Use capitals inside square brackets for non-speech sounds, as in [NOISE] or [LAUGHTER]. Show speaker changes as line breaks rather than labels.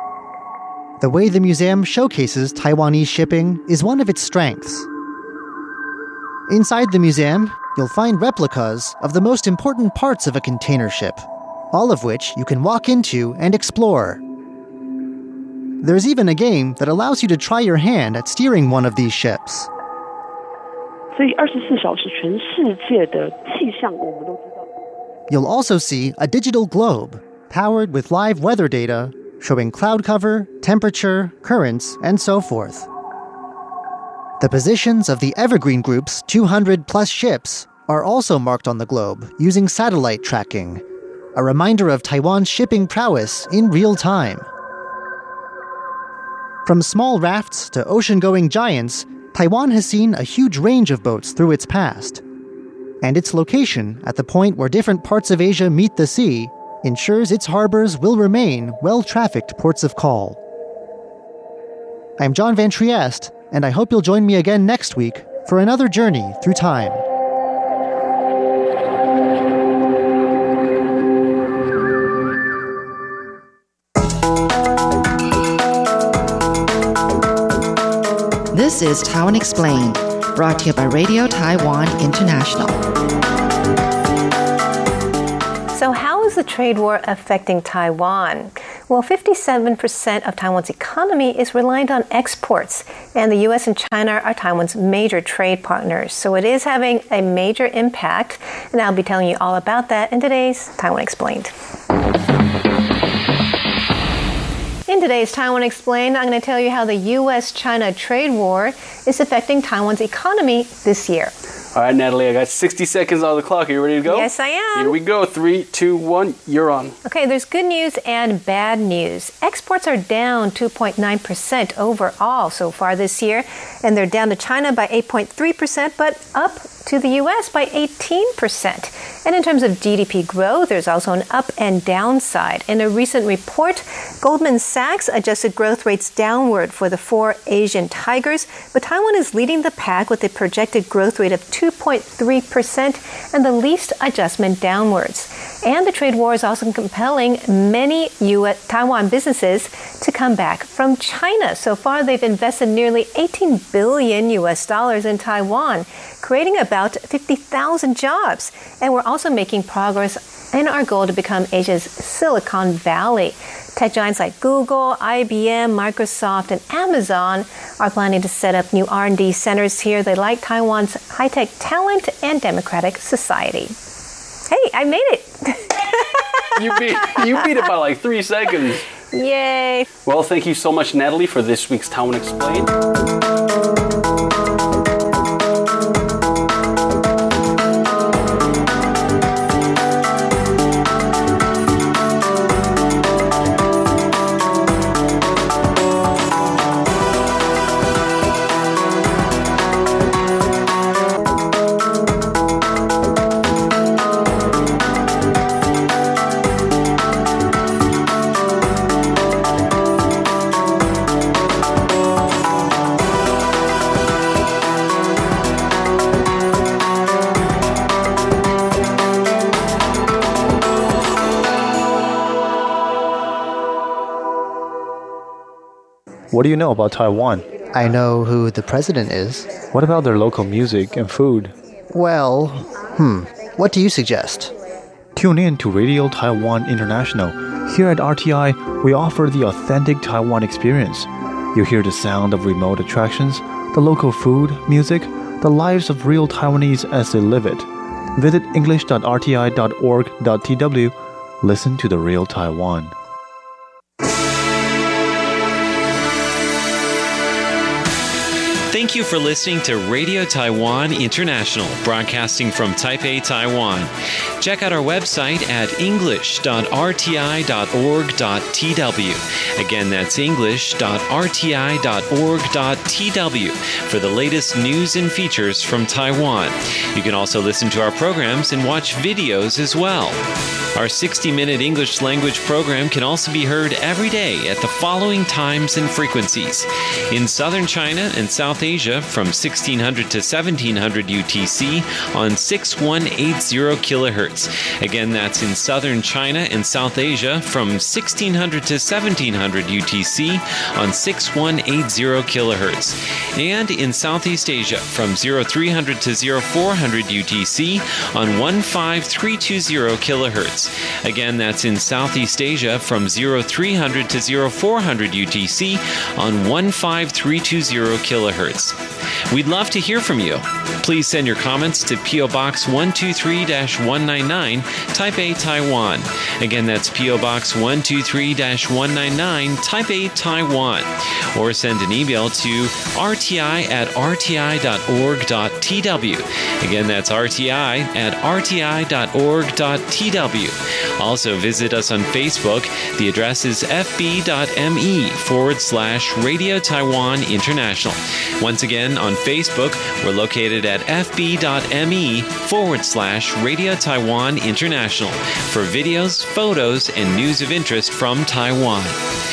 The way the museum showcases Taiwanese shipping is one of its strengths. Inside the museum, you'll find replicas of the most important parts of a container ship, all of which you can walk into and explore. There's even a game that allows you to try your hand at steering one of these ships.
所以二十四小时全世界的气象我们都知道。
You'll also see a digital globe powered with live weather data showing cloud cover, temperature, currents, and so forth. The positions of the Evergreen Group's 200 plus ships are also marked on the globe using satellite tracking, a reminder of Taiwan's shipping prowess in real time. From small rafts to ocean going giants, Taiwan has seen a huge range of boats through its past. And its location at the point where different parts of Asia meet the sea ensures its harbors will remain well trafficked ports of call. I'm John Van Trieste, and I hope you'll join me again next week for another journey through time.
This is Taiwan Explained, brought to you by Radio Taiwan International.
So, how is the trade war affecting Taiwan? Well, 57% of Taiwan's economy is reliant on exports, and the U.S. and China are Taiwan's major trade partners. So it is having a major impact, and I'll be telling you all about that in today's Taiwan Explained. In today's Taiwan Explained, I'm going to tell you how the U.S. China trade war is affecting Taiwan's economy this year.
All right, Natalie, I got 60 seconds on the clock. Are you ready to go?
Yes, I am.
Here we go. Three, two, one. You're on.
Okay, there's good news and bad news. Exports are down 2.9% overall so far this year, and they're down to China by 8.3%, but up to the U.S. by 18%. And in terms of GDP growth, there's also an up and downside. In a recent report, Goldman Sachs adjusted growth rates downward for the four Asian tigers, but Taiwan is leading the pack with a projected growth rate of 2.3% and the least adjustment downwards. And the trade war is also compelling many US, Taiwan businesses to come back from China. So far, they've invested nearly 18 billion US dollars in Taiwan, creating about 50,000 jobs. And we're also making progress in our goal to become Asia's Silicon Valley. Tech giants like Google, IBM, Microsoft, and Amazon are planning to set up new R&D centers here. They like Taiwan's high-tech talent and democratic society. Hey, I made it. [LAUGHS]
you beat you beat it by like three seconds.
Yay!
Well, thank you so much, Natalie, for this week's Taiwan Explained.
What do you know about Taiwan?
I know who the president is.
What about their local music and food?
Well, hmm, what do you suggest?
Tune in to Radio Taiwan International. Here at RTI, we offer the authentic Taiwan experience. You hear the sound of remote attractions, the local food, music, the lives of real Taiwanese as they live it. Visit english.rti.org.tw. Listen to the real Taiwan.
Thank you for listening to Radio Taiwan International, broadcasting from Taipei, Taiwan. Check out our website at english.rti.org.tw. Again, that's english.rti.org.tw for the latest news and features from Taiwan. You can also listen to our programs and watch videos as well. Our 60 minute English language program can also be heard every day at the following times and frequencies. In southern China and South Asia from 1600 to 1700 UTC on 6180 kilohertz. Again, that's in southern China and South Asia from 1600 to 1700 UTC on 6180 kilohertz. And in Southeast Asia from 0300 to 0400 UTC on 15320 kilohertz. Again, that's in Southeast Asia from 0300 to 0400 UTC on 15320 kilohertz. We'd love to hear from you. Please send your comments to PO Box 123 199, Taipei, Taiwan. Again, that's PO Box 123 199, Taipei, Taiwan. Or send an email to rti at rti.org.tw. Again, that's rti at rti.org.tw. Also, visit us on Facebook. The address is fb.me forward slash Radio Taiwan International. Once again, on Facebook, we're located at fb.me forward slash Radio Taiwan International for videos, photos, and news of interest from Taiwan.